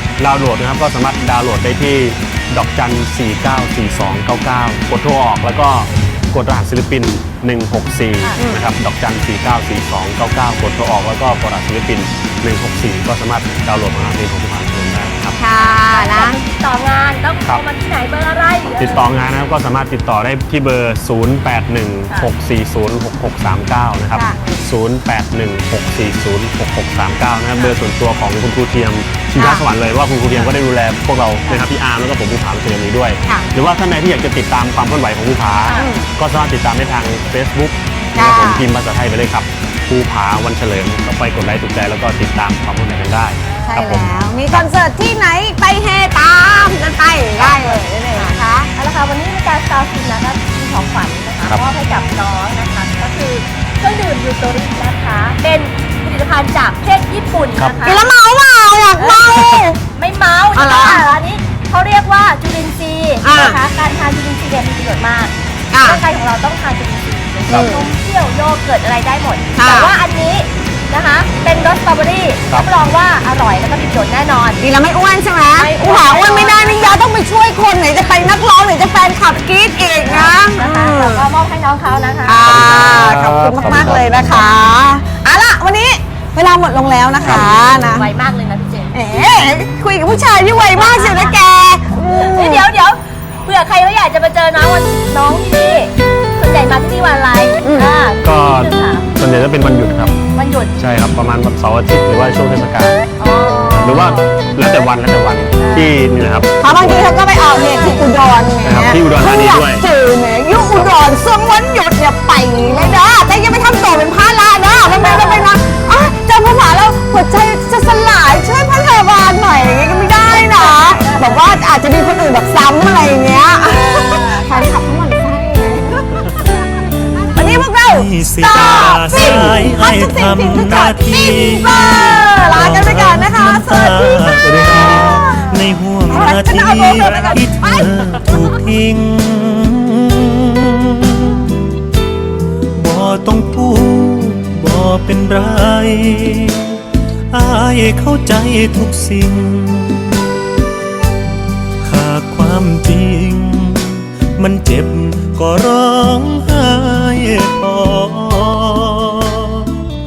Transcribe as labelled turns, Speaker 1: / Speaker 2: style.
Speaker 1: ดาวน์โหลดนะครับก็สามารถดาวน์โหลดได้ที่ดอกจัน 494299 กดโทรออกแล้วก็กดรหัสศิลปิน 164 นะครับ ดอกจัน 494299 กดโทรออกแล้วก็กดรหัสศิลปิน 164 ก็สามารถดาวน์โหลดมาเพลงของผู้ผ่า ครับ
Speaker 2: ค่ะนะ
Speaker 3: ติดต่องานต้องโทรมาที่ไหนเบอร์อะไรหรือ
Speaker 1: ติดต่องานนะครับก็สามารถติดต่อได้ที่เบอร์ 0816406639 นะครับ
Speaker 2: ค่ะ
Speaker 1: 0816406639 นะครับ เบอร์ส่วนตัวของคุณครูเทียมชิงช้าสวรรค์เลยว่าคุณครูเทียมก็ได้ดูแลพวกเรานะครับพี่อาร์มแล้วก็ผมภูผาเฉลิมนี้ด้วย
Speaker 2: ค่ะ
Speaker 1: หรือว่าท่านใดที่อยากจะติดตามความเคลื่อนไหวของภูผาก็สามารถติดตามได้ทาง Facebook นะครับผมพิมพ์ภาษาไทยไปเลยครับ ภูผาวันเฉลิมก็ไปกดไลค์ถูกใจแล้วก็ติดตามความเคลื่อนไหวกันได้
Speaker 2: ใช่
Speaker 1: ครับผม
Speaker 2: แล้ว มีคอนเสิร์ตที่ไหนไปเฮตามกันไปได้เลยนั่นเองนะคะ
Speaker 3: เอาละค่ะวันนี้รายการสตาร์ฟินนะคะมีของขวัญนะคะ
Speaker 1: ครับ
Speaker 3: มอบให้กับน้องนะคะ ก็คือเครื่องดื่มยูโตรินะคะ เป็นผลิตภัณฑ์จากประเทศญี่ปุ่นนะคะ
Speaker 2: กินแล้วเมาเปล่าอยากเมา
Speaker 3: ไม่เมา
Speaker 2: อ๋อเหรอ
Speaker 3: ค่ะอันนี้เขาเรียกว่าจุลินทรีย์
Speaker 2: อ่าน
Speaker 3: นะคะการทานจุลินทรีย์เนี่ยมีประโยชน์มาก
Speaker 2: อะ
Speaker 3: ร่างกายของเราต้องทานจุลินทรีย์
Speaker 1: ครับ
Speaker 3: นมเป รี้ยวโยเกิร์ตอะไรได้หมด
Speaker 2: ค่ะ
Speaker 3: แต่ว่าอันนี้นะคะ เป็นรสสตรอเบอรี่
Speaker 1: ครับ
Speaker 3: รับรองว่าอร่อยแล้วก็มีประโยชน์แน่นอน
Speaker 2: ดีแล้วไม่อ้วนใช่ไหม
Speaker 3: ไม่อ้วน
Speaker 2: หาอ้วนไม่ได้นี่ยาต้องไปช่วยคนไหนจะไปนักร้องไหนจะแฟนขับกรี๊ดอีกนะ
Speaker 3: นะคะ
Speaker 2: อืม
Speaker 3: แล้วก็มอบให้น้องเขานะคะ
Speaker 2: อ่าขอบคุณมากๆเลยนะคะเอาล่ะวันนี้เวลาหมดลงแล้วนะคะนะ
Speaker 3: ไวมากเลยนะพี่เจมส์
Speaker 2: เอ๋คุยกับผู้ชายที่ไวมากเชียวนะแกอืม
Speaker 3: เฮ้ยเดี๋ยวเดี๋ยวเผื่อใครว่าอยากจะมาเจอน้องวันน้องที่นี่ ส่วนใหญ่มาที่นี่วันอะไรอ่า
Speaker 1: ก็
Speaker 3: พี่ถาม
Speaker 1: ส่วนใหญ่จะเป็นวันหยุดครับ
Speaker 3: วันหยุด
Speaker 1: ใช่ครับประมาณแบบเสาร์อาทิตย์หรือว่าช่วงเทศกาล
Speaker 3: อ๋อ
Speaker 1: หรือว่าแล้วแต่วันแล้วแต่วันที่นี่นะครับ
Speaker 2: เพราะบางทีเขาก็ไปออกเนี่ยที่อุดรเนี่ย
Speaker 1: นะครับที่อุดรธานีด้วย
Speaker 2: เจอเนี่ยอยุอุดรส่วนวันหยุดเนี่ยไปเลยนะแต่ยังไม่ทำตัวเป็นพระละนะทำไมเราไปนะอะเจอพระหมาแล้วหัวใจจะสลายช่วยพระเทวานหน่อยอย่างเงี้ยก็ไม่ได้นะแบบว่าอาจจะมีคนอื่นแบบซ้ำอะไรอย่างเงี้ยแฟนคลับ สิตาฟิน
Speaker 4: สายให้
Speaker 2: ทำ
Speaker 4: หน้าที่
Speaker 2: เบอร์ลากันไปก่อนนะคะ สวัสดีค่ะ
Speaker 4: ในห่วงนาทีที่เธอถูกทิ้งบ่ต้องพูดบ่เป็นไรอายเข้าใจทุกสิ่งหากความจริง มันเจ็บก็ร้องไห้